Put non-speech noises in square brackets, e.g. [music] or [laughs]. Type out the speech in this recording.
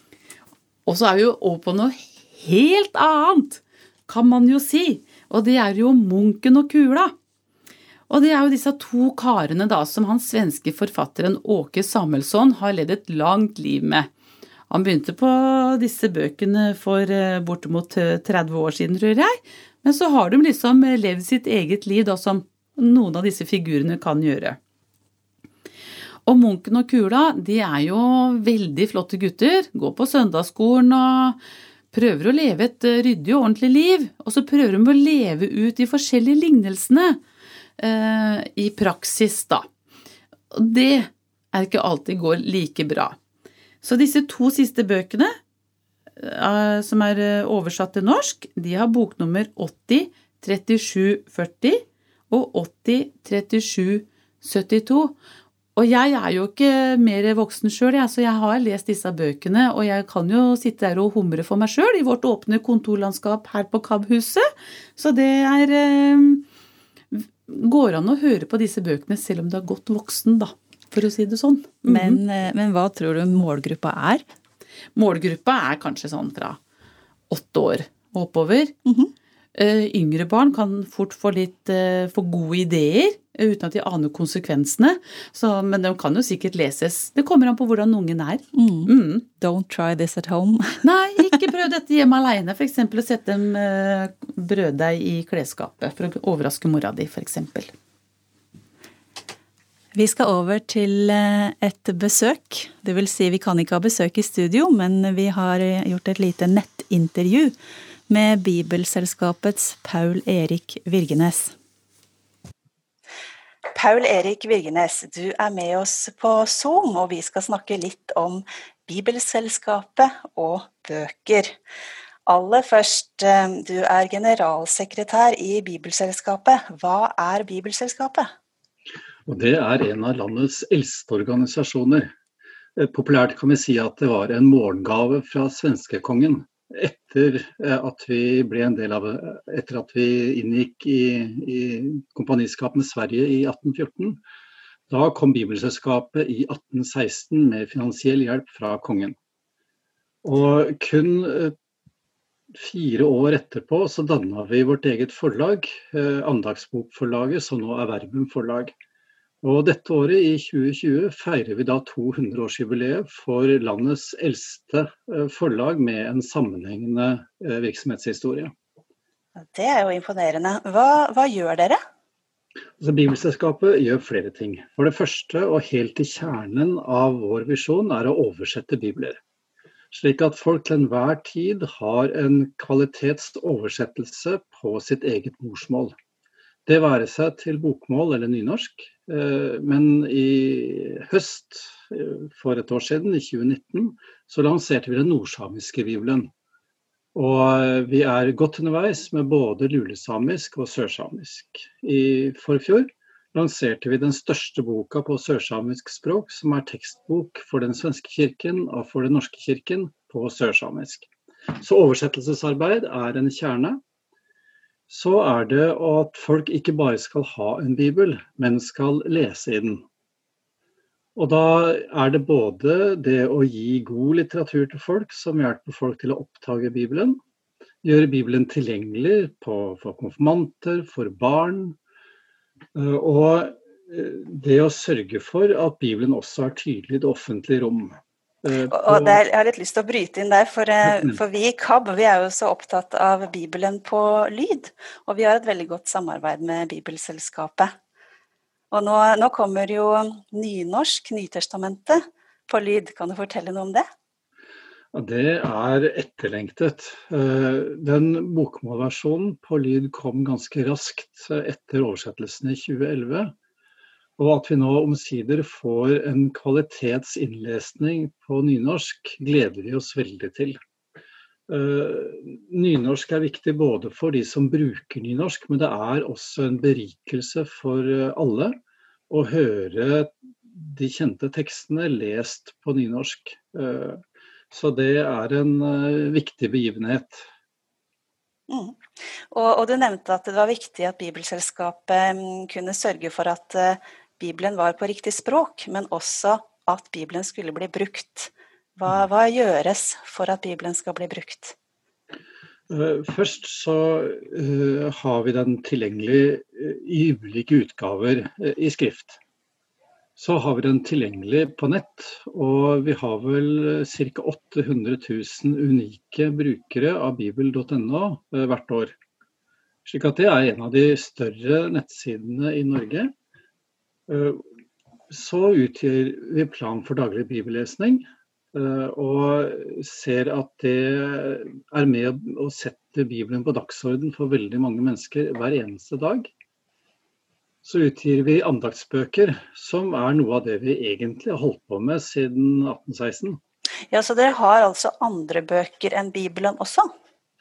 Og så er vi jo over på noe helt annet, kan man jo si. Og det er jo Munken og Kula. Og det er jo disse to karene da som han svenske forfatteren Åke Samuelsson har ledd et langt liv med. Han begynte på disse bøkene for eh, bortimot 30 eh, år siden, tror jeg. Men så har de liksom levd sitt eget liv, da, som noen av disse figurene kan gjøre. Og Munken og Kula de er jo veldig flotte gutter. Går på søndagsskolen og prøver å leve et eh, ryddig og ordentlig liv. Og så prøver de å leve ut de forskjellige lignelsene eh, i praksis, da. Det er ikke alltid går like bra. Så disse to siste bøkene, eh, som er eh, oversatt til norsk, de har boknummer 80 37 40 og 80 37 72. Og jeg er jo ikke mer voksen sjøl, så jeg har lest disse bøkene. Og jeg kan jo sitte der og humre for meg sjøl i vårt åpne kontorlandskap her på KAB-huset. Så det er eh, Går an å høre på disse bøkene selv om du er godt voksen, da. For å si det sånn. -hmm. men, eh, men, hva tror du målgruppa er? Målgruppa er kanskje sånn fra åtte år og oppover. Mm -hmm. Yngre barn kan fort få litt for gode ideer uten at de aner konsekvensene. Så, men de kan jo sikkert leses. Det kommer an på hvordan ungen er. Mm. Mm. Don't try this at home. [laughs] Nei, ikke prøv dette hjemme aleine. F.eks. å sette uh, brøddeig i klesskapet for å overraske mora di, f.eks. Vi skal over til eh, et besøk. Det vil si, vi kan ikke ha besøk i studio, men vi har gjort et lite nettintervju med Bibelselskapets Paul Erik Virgenes. Paul Erik Virgenes, du er med oss på Zoom, og vi skal snakke litt om Bibelselskapet og bøker. Aller først, eh, du er generalsekretær i Bibelselskapet. Hva er Bibelselskapet? Og det er en av landets eldste organisasjoner. Eh, populært kan vi si at det var en morgengave fra svenskekongen etter eh, at vi ble en del av Etter at vi inngikk i, i kompaniskap med Sverige i 1814. Da kom Bibelselskapet i 1816 med finansiell hjelp fra kongen. Og kun eh, fire år etterpå så danna vi vårt eget forlag, eh, Andagsbokforlaget, som nå er Verbum forlag. Og dette året, i 2020, feirer vi da 200-årsjubileet for landets eldste eh, forlag med en sammenhengende eh, virksomhetshistorie. Det er jo imponerende. Hva, hva gjør dere? Altså, Bibelselskapet gjør flere ting. For det første, og helt til kjernen av vår visjon, er å oversette bibler. Slik at folk til enhver tid har en kvalitetsoversettelse på sitt eget morsmål. Det være seg til bokmål eller nynorsk, men i høst eh, for et år siden, i 2019, så lanserte vi den nordsamiske bibelen. Og eh, vi er godt underveis med både lulesamisk og sørsamisk. I forfjor lanserte vi den største boka på sørsamisk språk, som er tekstbok for den svenske kirken og for den norske kirken på sørsamisk. Så oversettelsesarbeid er en kjerne så er det at folk ikke bare skal ha en bibel, men skal lese i den. Og da er det både det å gi god litteratur til folk, som hjelper folk til å oppdage Bibelen. gjøre Bibelen tilgjengelig på, for konfirmanter, for barn. Eh, og eh, det å sørge for at Bibelen også er tydelig i det offentlige rom. Eh, og der, Jeg har litt lyst til å bryte inn der, for, for vi i KAB vi er jo så opptatt av Bibelen på lyd. Og vi har et veldig godt samarbeid med Bibelselskapet. Og nå, nå kommer jo nynorsk, Nytestamentet, på lyd. Kan du fortelle noe om det? Det er etterlengtet. Eh, den bokmålversjonen på lyd kom ganske raskt etter oversettelsen i 2011. Og at vi nå omsider får en kvalitetsinnlesning på nynorsk, gleder vi oss veldig til. Eh, nynorsk er viktig både for de som bruker nynorsk, men det er også en berikelse for alle å høre de kjente tekstene lest på nynorsk. Eh, så det er en viktig begivenhet. Mm. Og, og, du nevnte at det var viktig at Bibelselskapet um, kunne sørge for at Bibelen var på riktig språk, men også at Bibelen skulle bli brukt. Hva, hva gjøres for at Bibelen skal bli brukt? Uh, først så har vi den tilgjengelig i ulike utgaver i skrift så har vi den tilgjengelig på nett. Og vi har vel ca. 800 000 unike brukere av bibel.no eh, hvert år. Slik at det er en av de større nettsidene i Norge. Eh, så utgjør vi plan for daglig bibellesning. Eh, og ser at det er med å sette Bibelen på dagsorden for veldig mange mennesker hver eneste dag så utgir vi andaktsbøker, som er noe av det vi egentlig har holdt på med siden 1816. Ja, Så dere har altså andre bøker enn Bibelen også?